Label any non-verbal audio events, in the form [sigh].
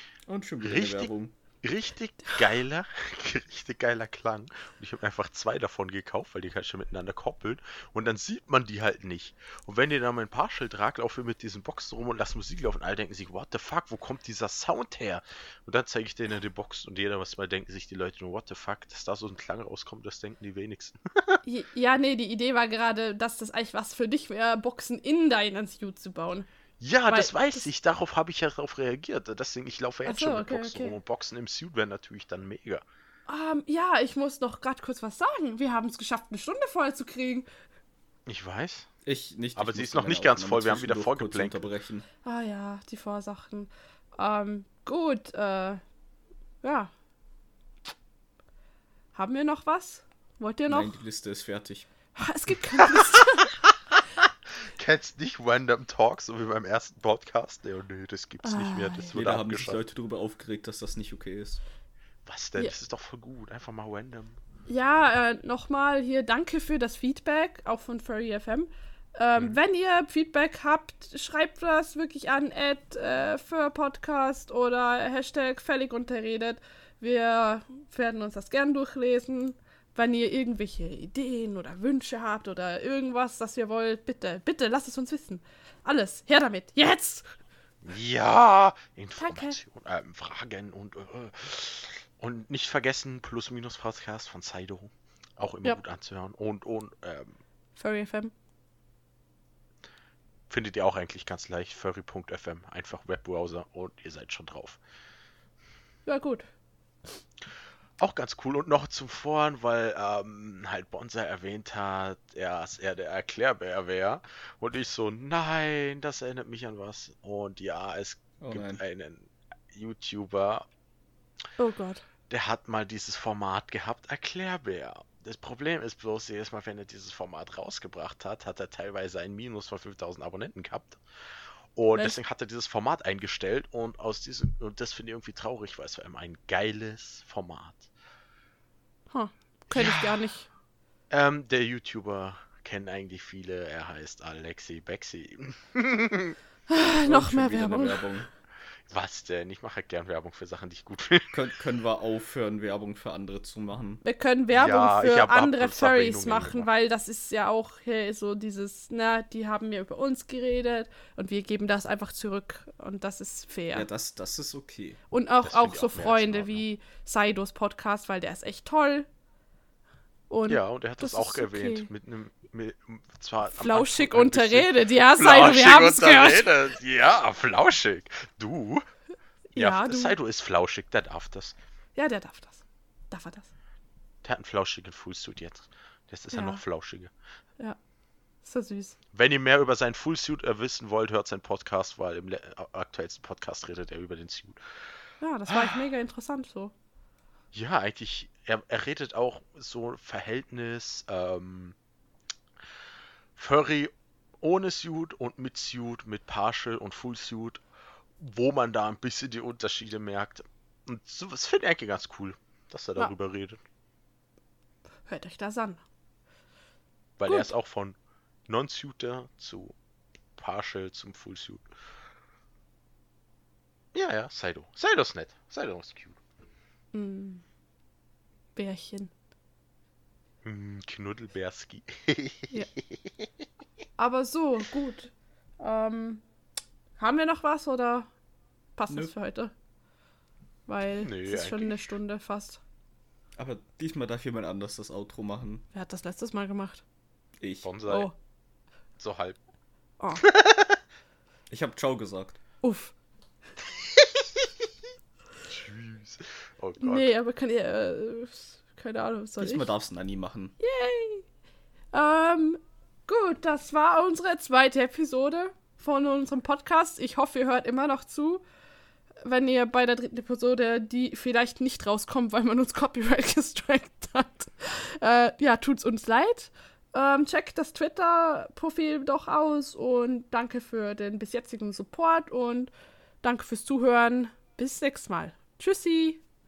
Und schon wieder Richtig- eine Werbung. Richtig geiler, [laughs] richtig geiler Klang. Und ich habe einfach zwei davon gekauft, weil die kannst du miteinander koppeln. Und dann sieht man die halt nicht. Und wenn ihr dann mal ein Partial tragt, laufen wir mit diesen Boxen rum und lassen Musik laufen. Alle denken sich, what the fuck, wo kommt dieser Sound her? Und dann zeige ich denen die Boxen und jeder was mal denken sich die Leute nur, what the fuck, dass da so ein Klang rauskommt, das denken die wenigsten. Ja, nee, die Idee war gerade, dass das eigentlich was für dich wäre, Boxen in deinen Suit zu bauen. Ja, Weil das weiß das- ich. Darauf habe ich ja darauf reagiert. Deswegen, ich laufe Ach jetzt so, schon mit okay, Boxen okay. rum. Und Boxen im Suit wäre natürlich dann mega. Ähm, ja, ich muss noch gerade kurz was sagen. Wir haben es geschafft, eine Stunde voll zu kriegen. Ich weiß. Ich nicht. Aber ich sie muss ist noch meine nicht ganz Aufnahme voll, wir haben wieder zwischendurch kurz vorgeblenkt. unterbrechen. Ah ja, die Vorsachen. Ähm, gut, äh, ja. Haben wir noch was? Wollt ihr noch? Nein, die Liste ist fertig. Es gibt keine Liste. Kennst nicht Random Talk, so wie beim ersten Podcast? Nee, oh, nee das gibt's Ah, nicht mehr. Das Nee, wurde da haben sich abgeschafft. Leute darüber aufgeregt, dass das nicht okay ist. Was denn? Ja. Das ist doch voll gut. Einfach mal random. Ja, äh, nochmal hier danke für das Feedback, auch von Furry FM. Ähm, Wenn ihr Feedback habt, schreibt das wirklich an at, äh, für Podcast oder Hashtag fällig unterredet. Wir werden uns das gern durchlesen. Wenn ihr irgendwelche Ideen oder Wünsche habt oder irgendwas, das ihr wollt, bitte, bitte lasst es uns wissen. Alles, her damit, jetzt! Ja! Informationen, ähm, Fragen und. Äh, und nicht vergessen, Plus-Minus-Podcast von Saido. Auch immer Ja. gut anzuhören. Und, und ähm, Furry FM. findet ihr auch eigentlich ganz leicht. Furry.fm. Einfach Webbrowser und ihr seid schon drauf. Ja, gut. Auch ganz cool. Und noch zum Voran, weil ähm, halt Bonser erwähnt hat, ja, dass er der Erklärbär wäre. Und ich so, nein, das erinnert mich an was. Und ja, es Oh gibt nein. einen YouTuber, Oh Gott. der hat mal dieses Format gehabt, Erklärbär. Das Problem ist bloß, jedes Mal, wenn er dieses Format rausgebracht hat, hat er teilweise ein Minus von 5000 Abonnenten gehabt. Und Mensch. deswegen hat er dieses Format eingestellt und aus diesem, und das finde ich irgendwie traurig, weil es war immer ein geiles Format. Huh. Könnte ich gar nicht. Ähm, der YouTuber kennen eigentlich viele, er heißt Alexi Bexi. Äh, Noch Schon mehr wieder eine Werbung. Werbung. Was denn? Ich mache gern Werbung für Sachen, die ich gut finde. Kön können wir aufhören, Werbung für andere zu machen? Wir können Werbung Ja, ich für hab andere Abschlussverwendungen Furries machen, gemacht. weil das ist ja auch hey, so dieses, na, die haben ja über uns geredet und wir geben das einfach zurück und das ist fair. Ja, das, das ist okay. und auch, das auch find ich so auch mehr als in Freunde Ordnung. wie Saidos Podcast, weil der ist echt toll. Und Ja, und er hat das, das auch ist okay. erwähnt. Mit einem. Mit, zwar am flauschig Anfang ein bisschen- unterredet, ja, Saido, wir haben es gehört. unterredet. Ja, flauschig. Du? Ja, Ja, du. Saido ist flauschig, der darf das. Ja, der darf das. Darf er das? Der hat einen flauschigen Fullsuit jetzt. Das ist ja, Ja. noch flauschiger. Ja. Ist ja süß. Wenn ihr mehr über seinen Fullsuit äh, wissen wollt, hört seinen Podcast, weil im le- äh, aktuellsten Podcast redet er über den Suit. Ja, das war Ah. echt mega interessant so. Ja, eigentlich, er, er redet auch so Verhältnis ähm, Furry ohne Suit und mit Suit, mit Partial und Full Suit, wo man da ein bisschen die Unterschiede merkt. Und so, das finde ich eigentlich ganz cool, dass er Ja. darüber redet. Hört euch das an. Weil Gut. er ist auch von Non-Suiter zu Partial zum Full Suit. Ja, ja, Saido. Saido ist nett. Saido ist cute. Hm. Bärchen. Hm, Knuddelberski. Aber so, gut. Ähm, haben wir noch was oder passt Nö. das für heute? Weil Nö, es ist schon eigentlich. eine Stunde fast. Aber diesmal darf jemand anders das Outro machen. Wer hat das letztes Mal gemacht? Ich. Bonsai. Oh. So halb. oh. Ich habe Ciao gesagt. Uff. Tschüss. [laughs] Oh Gott. Nee, aber kann ihr. Äh, keine Ahnung, soll ich? Diesmal darf's Nanni machen. Ähm, gut, das war unsere zweite Episode von unserem Podcast. Ich hoffe, ihr hört immer noch zu. Wenn ihr bei der dritten Episode, die vielleicht nicht rauskommt, weil man uns Copyright [laughs] gestrikt hat, äh, ja, tut's uns leid. Ähm, checkt das Twitter-Profil doch aus und danke für den bis jetzigen Support und danke fürs Zuhören. Bis nächstes Mal. Tschüssi.